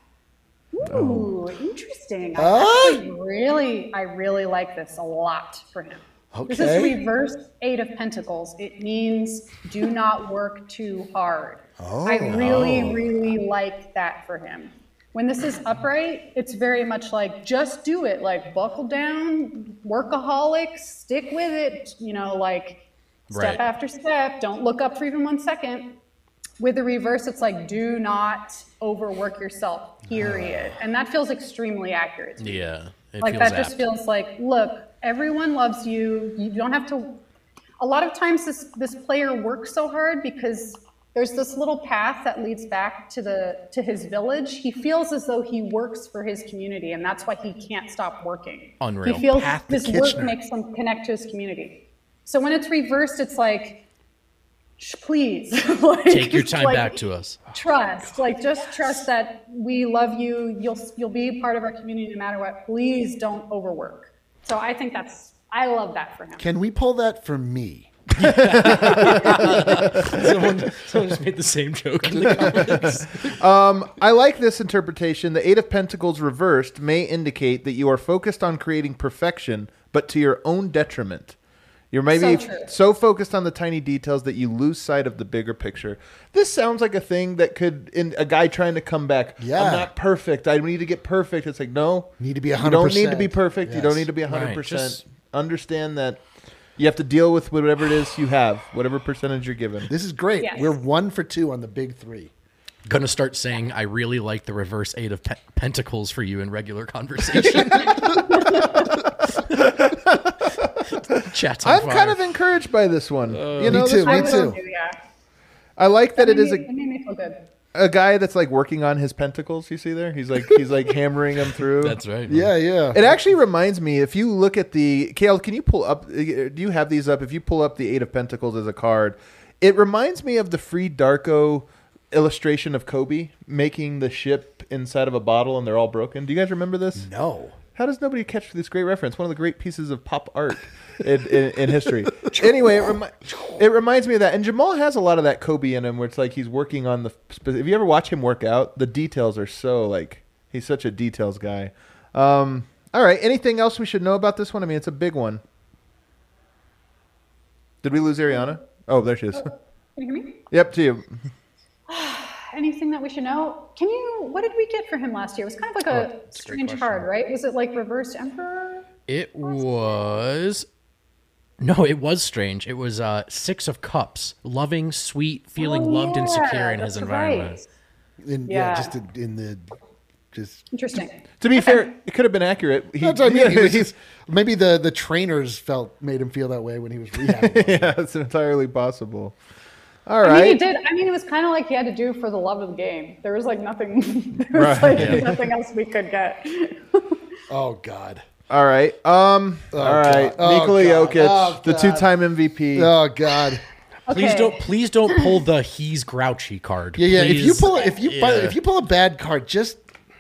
Ooh, interesting. I actually really, I really like this a lot for him. This is Okay. reverse eight of pentacles. It means do not work too hard. I really, really like that for him. When this is upright, it's very much like just do it, like buckle down, workaholic, stick with it, you know, like step Right. after step, don't look up for even one second. With the reverse, it's like do not overwork yourself, period. And that feels extremely accurate. to me. Yeah, it Like feels that just apt. feels like, look, everyone loves you. You don't have to. A lot of times, this this player works so hard because there's this little path that leads back to the to his village. He feels as though he works for his community, and that's why he can't stop working. Unreal. He feels Path to this work Kitchener. makes him connect to his community. So when it's reversed, it's like, "Shh, please, like, Take your time like, back to us. trust like just trust that we love you you'll you'll be part of our community no matter what please don't overwork so i think that's i love that for him Can we pull that for me? Someone, someone just made the same joke in the comments. I like this interpretation. The Eight of Pentacles reversed may indicate that you are focused on creating perfection, but to your own detriment. You're maybe So true. so focused on the tiny details that you lose sight of the bigger picture. This sounds like a thing that could in a guy trying to come back. Yeah. I'm not perfect. I need to get perfect. It's like no, Need to be You don't need to 100%. be perfect. You Yes. don't need to be 100. Right, percent just- Understand that you have to deal with whatever it is you have, whatever percentage you're given. This is great. Yes. We're one for two on the big three. Gonna start saying I really like the reverse eight of pe- pentacles for you in regular conversation. Chat's on I'm fire. Uh, kind of encouraged by this one. you know, me this too, one- I me will too. do, yeah. I like that it is Made- a, it made me feel good. a guy that's like working on his pentacles. You see there, he's like he's like hammering them through. That's right. man. Yeah, yeah. It actually reminds me if you look at the Kale, can you pull up? uh, Do you have these up? If you pull up the Eight of Pentacles as a card, it reminds me of the Free Darko illustration of Kobe making the ship inside of a bottle and they're all broken. Do you guys remember this? No. How does nobody catch this great reference? One of the great pieces of pop art in, in, in history. anyway, it, remi- it reminds me of that. And Jamal has a lot of that Kobe in him, where it's like he's working on the. spe- If you ever watch him work out, the details are so like he's such a details guy. Um, all right, anything else we should know about this one? I mean, it's a big one. Did we lose Ariana? Oh, there she is. Can you hear me? yep, to you. Anything that we should know? Can you? What did we get for him last year? It was kind of like Oh, a strange card, right? Was it like reverse emperor? It was. No, it was strange. It was uh, Six of Cups, loving, sweet, feeling Oh, loved and secure yeah, in his that's environment. right. In, yeah. Yeah. just in, in the just. Interesting. To be fair, it could have been accurate. He, That's what I mean. He was he's- just- maybe the the trainers felt made him feel that way when he was rehabbing. yeah, it's entirely possible. All I right. mean, he did. I mean, it was kind of like he had to do for the love of the game. There was like nothing. There was like nothing else we could get. oh God. All right. Um. all right. Oh, Nikola God. Jokic, Oh, the God. two-time MVP. Oh God. Please Okay. don't. Please don't pull the he's grouchy card. Yeah, yeah. If you Please. pull if you Yeah. if you pull a bad card, just